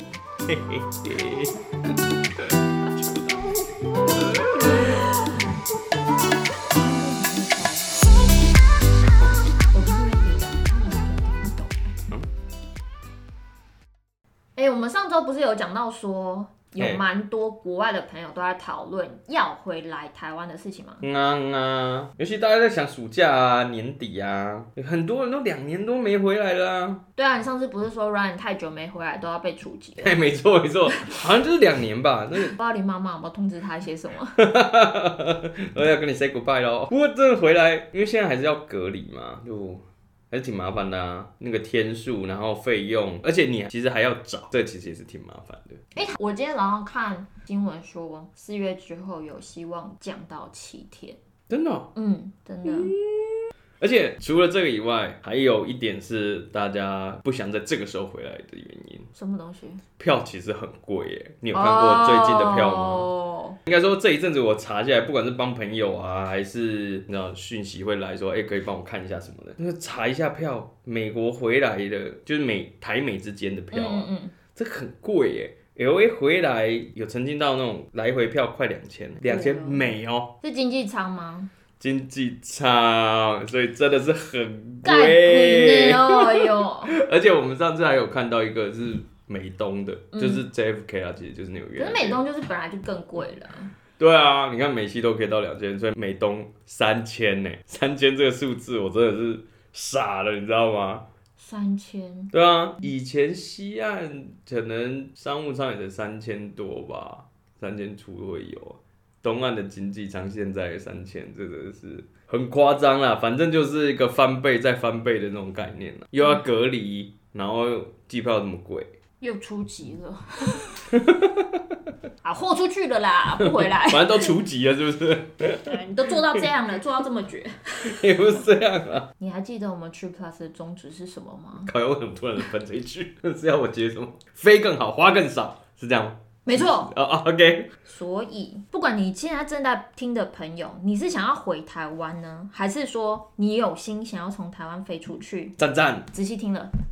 嘿嘿嘿哎、我们上周不是有讲到说，有哎蛮多国外的朋友都在讨论要回来台湾的事情吗？嗯啊嗯啊，尤其大家在想暑假啊、年底啊，很多人都两年多没回来了、 啊。对啊，你上次不是说 Ryan 太久没回来都要被处级了？哎，没错没错，好像就是两年吧。那个不知道林妈妈有没有通知他一些什么？我呃要跟你 say goodbye 咯。不过真的回来，因为现在还是要隔离嘛，就还是挺麻烦的啊。那个天数，然后费用，而且你其实还要找，这其实也是挺麻烦的。哎、我今天早上看新闻说，四月之后有希望降到七天。真的哦、嗯，真的，而且除了这个以外，还有一点是大家不想在这个时候回来的原因。什么东西？票其实很贵耶，你有看过最近的票吗哦应该说这一阵子我查下来，不管是帮朋友啊，还是你知道讯息会来说，哎、可以帮我看一下什么的。那个查一下票，美国回来的，就是美台美之间的票啊，嗯嗯这很贵耶。L A 回来有曾经到那种来回票快两千，两千美哦，嗯，是经济舱吗？经济舱，所以真的是很盖贵鬼呢。哦哟！而且我们上次还有看到一个是美东的，就是 JFK 啊，其实就是纽约。嗯可是美。东就是本来就更贵了，对啊，你看美西都可以到两千，所以美东三千呢， 三千这个数字我真的是傻了，你知道吗？三千。对啊，以前西岸可能商务舱也才三千多吧，三千出会有。东岸的经济舱现在三千，这真的是很夸张啦。反正就是一个翻倍再翻倍的那种概念啦，又要隔离，然后机票这么贵，又出级了， 啊，豁出去了啦，不回来，反正都除籍了，是不是？ 对你都做到这样了，做到这么绝，也不是这样啊。你还记得我们 True Plus 的宗旨是什么 吗？考验为什么突然分这一句？ 是要我接什么？飞更好，花更少，是这样吗？没错，哦、哦 o k 所以不管你现在正在听的朋友，你是想要回台湾呢，还是说你有心想要从台湾飞出去？赞赞，仔细听了。